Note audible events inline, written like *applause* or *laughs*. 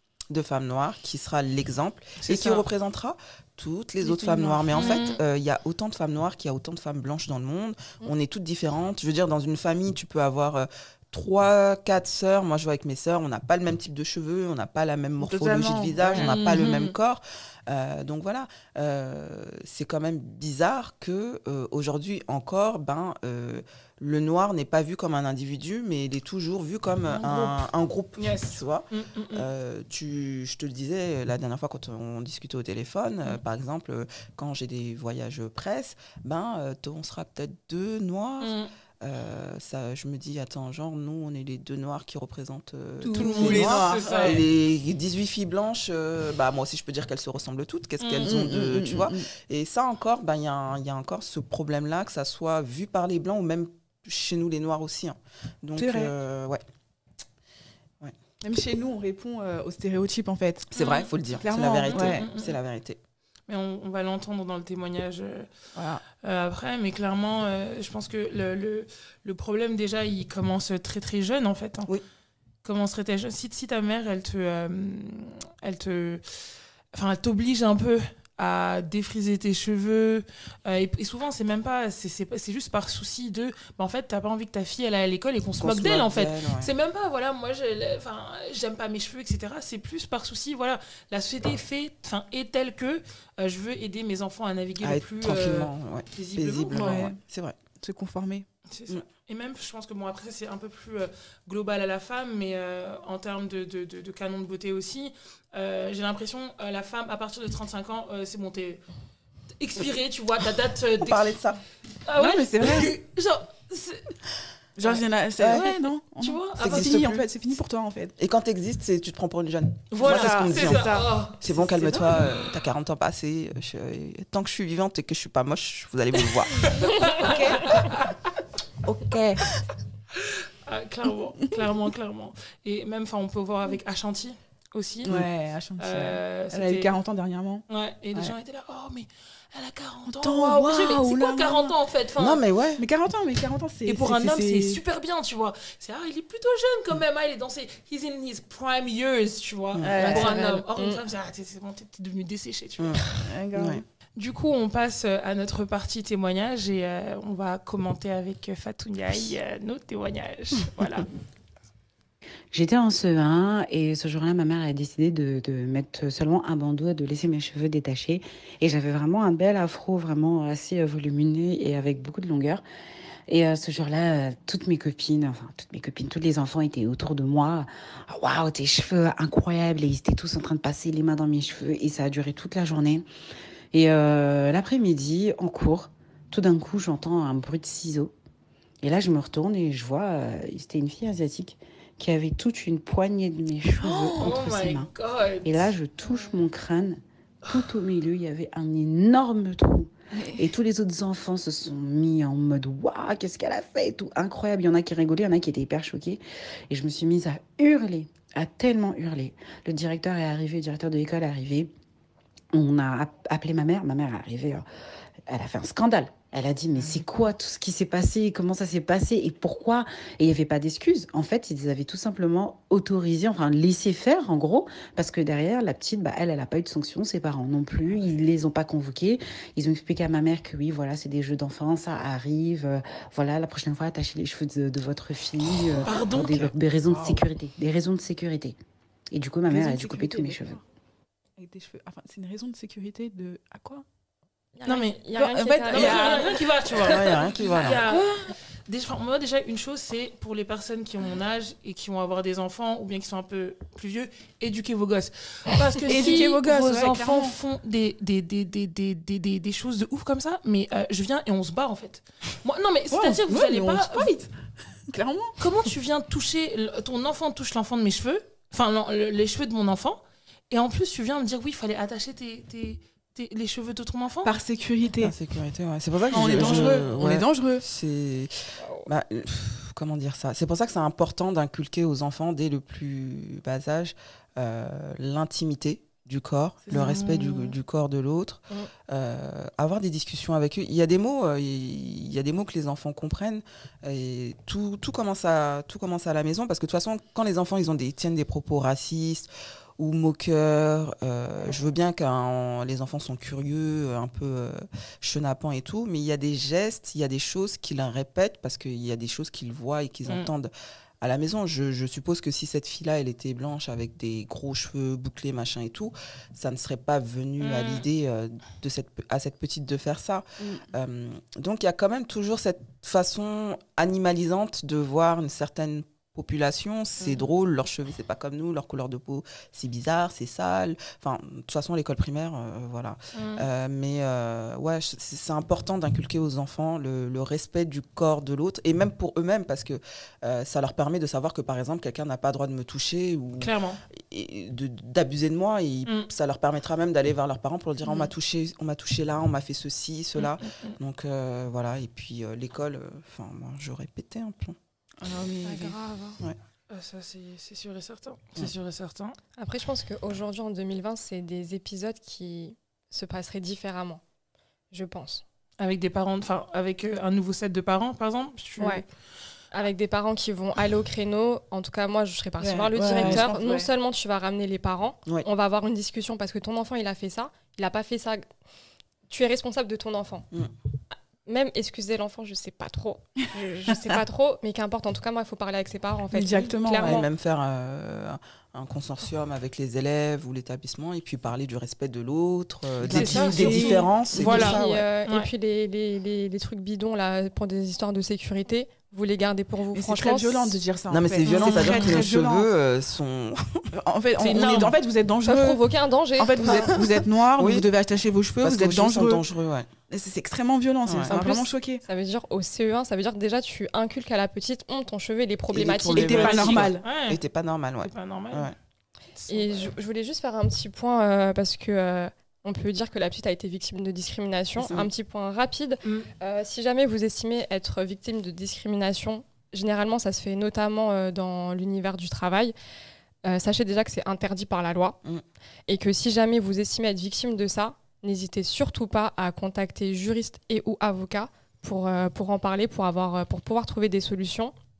de femme noire qui sera l'exemple et qui représentera toutes les, Les autres femmes noires. noires. Mais en fait, euh, il y a autant de femmes noires qu'il y a autant de femmes blanches dans le monde. Mhm. On est toutes différentes. Je veux dire, dans une famille, tu peux avoir... euh, trois, quatre sœurs. Moi, je vois avec mes sœurs, on n'a pas le même type de cheveux, on n'a pas la même morphologie Totalement, de visage, on n'a pas le Mhm. même corps. Euh, donc voilà, euh, c'est quand même bizarre que euh, aujourd'hui encore, ben, le noir n'est pas vu comme un individu, mais il est toujours vu comme Un un, un groupe. Yes. Tu vois Mm, mm, mm. euh, tu, je te le disais la dernière fois quand on discutait au téléphone, euh, par exemple, euh, quand j'ai des voyages presse, ben, euh, on sera peut-être deux noirs. Euh, ça, je me dis, attends, genre, nous, on est les deux noirs qui représentent euh, Tous tous les les noirs. ça. Et les 18 filles blanches, euh, bah, moi aussi, je peux dire qu'elles se ressemblent toutes. Qu'est-ce qu'elles ont de. Tu vois. Et ça encore, ben, il y, a un- il y a encore ce problème-là, que ça soit vu par les blancs ou même chez nous, les noirs aussi. hein. Donc, euh, ouais, Même chez nous, on répond euh, aux stéréotypes en fait. c'est vrai, il faut le dire. C'est la vérité. ouais. C'est la vérité. Mais on, on va l'entendre dans le témoignage euh, Voilà. euh, après. Mais clairement, euh, je pense que le, le, le problème, déjà, il commence très très jeune, en fait. hein. Oui. Commence très, jeune. Si, si ta mère, elle te. euh, elle te. Enfin, elle t'oblige un peu à défriser tes cheveux. euh, et, et souvent, c'est même pas. C'est c'est pas- c'est juste par souci de. bah, en fait, t'as pas envie que ta fille, elle aille à l'école et qu'on se moque d'elle, en fait. ouais. C'est même pas, voilà, moi, je- enfin, j'aime pas mes cheveux, etc. C'est plus par souci, voilà, la société fait, enfin, est telle que euh, je veux aider mes enfants à naviguer À le plus euh, ouais. paisiblement. paisiblement. quoi. ouais. ouais. C'est vrai. Se conformer. C'est ça. Mm. Et même, je pense que bon, après, c'est un peu plus euh, global à la femme, mais euh, en termes de, de, de, de canon de beauté aussi, euh, j'ai l'impression, euh, la femme, à partir de 35 ans, euh, c'est bon, t'es expiré, tu vois, ta date euh, On parlait de ça. Ah ouais? Non, mais c'est vrai. Genre, c'est- Genre, Ouais. a- c'est- Ouais. ouais, non? tu vois, Ça à C'est fini en plus. fait, c'est fini pour toi en fait. Et quand t'existes, tu te prends pour une jeune. voilà, c'est ce qu'on me c'est dit, ça. hein. Oh. C'est bon, calme-toi, euh, t'as 40 ans je- euh, tant que je suis vivante et que je suis pas moche, vous allez me voir. *laughs* ok. *laughs* *laughs* Ah, clairement, clairement, clairement. Et même, enfin, on peut voir avec Ashanti aussi. Ouais, Ashanti, Euh, Elle a eu c'était- 40 ans dernièrement. Ouais, et les Ouais. gens étaient là, oh, mais elle a 40 ans. Dit, mais c'est là, quoi 40 ans en fait Enfin, Non, mais ouais. Mais 40 ans, mais 40 ans, c'est. Et pour un homme, c'est super bien, tu vois. C'est, ah, il est plutôt jeune quand même. Ah, il est dans ses. He's in his prime years, tu vois. Ouais, pour un homme. Or, une Mm. femme, c'est, ah, t'es, c'est bon, t'es, devenu desséché, tu vois. Mm. Grave. Ouais. Du coup, on passe euh, à notre partie témoignage et euh, on va commenter avec euh, Fatou Ndiaye euh, nos témoignages. *laughs* voilà. J'étais en CE1 et ce jour-là, ma mère a décidé de, de mettre seulement un bandeau et de laisser mes cheveux détachés. Et j'avais vraiment un bel afro, vraiment assez volumineux et avec beaucoup de longueur. Et euh, ce jour-là, euh, toutes mes copines, enfin toutes mes copines, tous les enfants étaient autour de moi. Ah, Waouh, tes cheveux incroyables! Et ils étaient tous en train de passer les mains dans mes cheveux et ça a duré toute la journée. Et euh, l'après-midi, en cours, tout d'un coup, j'entends un bruit de ciseaux. Et là, je me retourne et je vois, euh, c'était une fille asiatique qui avait toute une poignée de mes cheveux Oh, entre ses my mains. god. Et là, je touche mon crâne. Tout au milieu, il y avait un énorme trou. Et tous les autres enfants se sont mis en mode Waouh, qu'est-ce qu'elle a fait et tout. Incroyable. Il y en a qui rigolaient, il y en a qui étaient hyper choqués. Et je me suis mise à hurler, à tellement hurler. Le directeur est arrivé, le directeur de l'école est arrivé. On a app- appelé ma mère. Ma mère est arrivée. euh, Elle a fait un scandale. Elle a dit mais c'est quoi tout ce qui s'est passé? Comment ça s'est passé? Et pourquoi? Et il n'y avait pas d'excuses. En fait, ils avaient tout simplement autorisé, enfin laissé faire en gros, parce que derrière, la petite, bah, elle, elle n'a pas eu de sanction, ses parents non plus, ils les ont pas convoqués. Ils ont expliqué à ma mère que oui, voilà, c'est des jeux d'enfants, ça arrive. euh, voilà, la prochaine fois, attachez les cheveux de, de votre fille euh, Pardon? pour des, des raisons de sécurité. Des raisons de sécurité. Et du coup, ma mère a dû couper tous mes cheveux. Avec des cheveux. Enfin, c'est une raison de sécurité de. À quoi? Non, mais il y a rien en qui fait, est Non, à- mais il y a- rien qui va, tu vois. Ouais, y a rien qui va, Il y là. a- Déjà, moi, déjà, une chose, c'est pour les personnes qui ont mon âge et qui vont avoir des enfants ou bien qui sont un peu plus vieux, éduquez vos gosses. Parce que *laughs* si vos gosses, ouais, enfants clairement. font des, des, des, des, des, des, des, des choses de ouf comme ça, mais euh, je viens et on se barre en fait. Moi, non, mais c'est-à-dire que vous Ouais, allez mais on pas. se fight. *laughs* Clairement. Comment tu viens toucher. Ton enfant touche l'enfant de mes cheveux, enfin, les cheveux de mon enfant, et en plus, tu viens me dire, oui, il fallait attacher tes, tes, tes- les cheveux de ton enfant Par sécurité. La sécurité, ouais. C'est pour ça que on je- est je- dangereux. On est dangereux. C'est. Bah, pff, comment dire ça? C'est pour ça que c'est important d'inculquer aux enfants dès le plus bas âge euh, l'intimité du corps, le ça. respect du, du corps de l'autre, euh, avoir des discussions avec eux. Il y a des mots, euh, il y a des mots que les enfants comprennent et tout, tout commence à tout commence à la maison parce que de toute façon, quand les enfants ils ont des tiennent des propos racistes ou moqueurs, euh, je veux bien que les enfants sont curieux, un peu euh, chenapans et tout, mais il y a des gestes, il y a des choses qu'ils répètent parce qu'il y a des choses qu'ils voient et qu'ils Mm. entendent à la maison. Je, je suppose que si cette fille-là, elle était blanche avec des gros cheveux bouclés, machin et tout, ça ne serait pas venu à Mm. l'idée euh, de cette, à cette petite de faire ça. Mm. Euh, donc il y a quand même toujours cette façon animalisante de voir une certaine population. C'est Mm. drôle, leurs cheveux, c'est pas comme nous, leur couleur de peau, c'est bizarre, c'est sale. Enfin, de toute façon, l'école primaire, euh, voilà. Mm. Euh, mais euh, ouais, c'est important d'inculquer aux enfants le, le respect du corps de l'autre, et même pour eux-mêmes, parce que euh, ça leur permet de savoir que, par exemple, quelqu'un n'a pas le droit de me toucher ou Clairement. et de- d'abuser de moi. Et Mm. ça leur permettra même d'aller vers leurs parents pour leur dire on m'a touché, on m'a touché là, on m'a fait ceci, cela. Donc euh, voilà. Et puis euh, l'école, enfin moi j'aurais pété un plomb. Ah non, mais- Pas grave. Ah, ça, c'est c'est sûr et certain. C'est Ouais. sûr et certain. Après, je pense qu'aujourd'hui, en 2020, c'est des épisodes qui se passeraient différemment. Je pense. Avec des parents, enfin, avec euh, un nouveau set de parents, par exemple tu- Ouais. Avec des parents qui vont aller au créneau. En tout cas, moi, je serais partie Ouais, voir le ouais, directeur. pense, non ouais. seulement tu vas ramener les parents, Ouais. on va avoir une discussion parce que ton enfant, il a fait ça. Il n'a pas fait ça. Tu es responsable de ton enfant. Mm. Même excuser l'enfant, je sais pas trop. Je, je sais pas trop, mais qu'importe. En tout cas, moi, il faut parler avec ses parents, en fait. Directement, Clairement. Ouais, même faire euh, un consortium avec les élèves ou l'établissement et puis parler du respect de l'autre, euh, des, ça, différences. et Voilà. tout Et ça, euh, Ouais. et puis les, les, les, les trucs bidons là, pour des histoires de sécurité, vous les gardez pour vous. Mais c'est Franchement, très violent de dire ça. Non mais c'est violent, C'est c'est-à-dire que très nos violent. cheveux euh, sont. *laughs* En fait, on, C'est on est- énorme. en fait, vous êtes ça dangereux. peut provoquer un danger. En fait, vous êtes, vous êtes noir, Oui. vous devez attacher vos cheveux, parce vous êtes dangereux. dangereux, ouais. C'est extrêmement violent, ça m'a vraiment choqué. Ça veut dire au CE1, ça veut dire que déjà tu inculques à la petite, Hum, ton cheveu il est problématique. Et t'es pas normal. Ouais. Et t'es pas normal, ouais. Pas normal. Ouais. Et je, je voulais juste faire un petit point euh, parce que euh, on peut dire que la petite a été victime de discrimination. Un petit point rapide. Mm. Euh, si jamais vous estimez être victime de discrimination, généralement ça se fait notamment euh, dans l'univers du travail. Euh, sachez déjà que c'est interdit par la loi Mm. et que si jamais vous estimez être victime de ça, n'hésitez surtout pas à contacter juriste et ou avocat pour, euh, pour en parler, pour, avoir, euh, pour pouvoir trouver des solutions.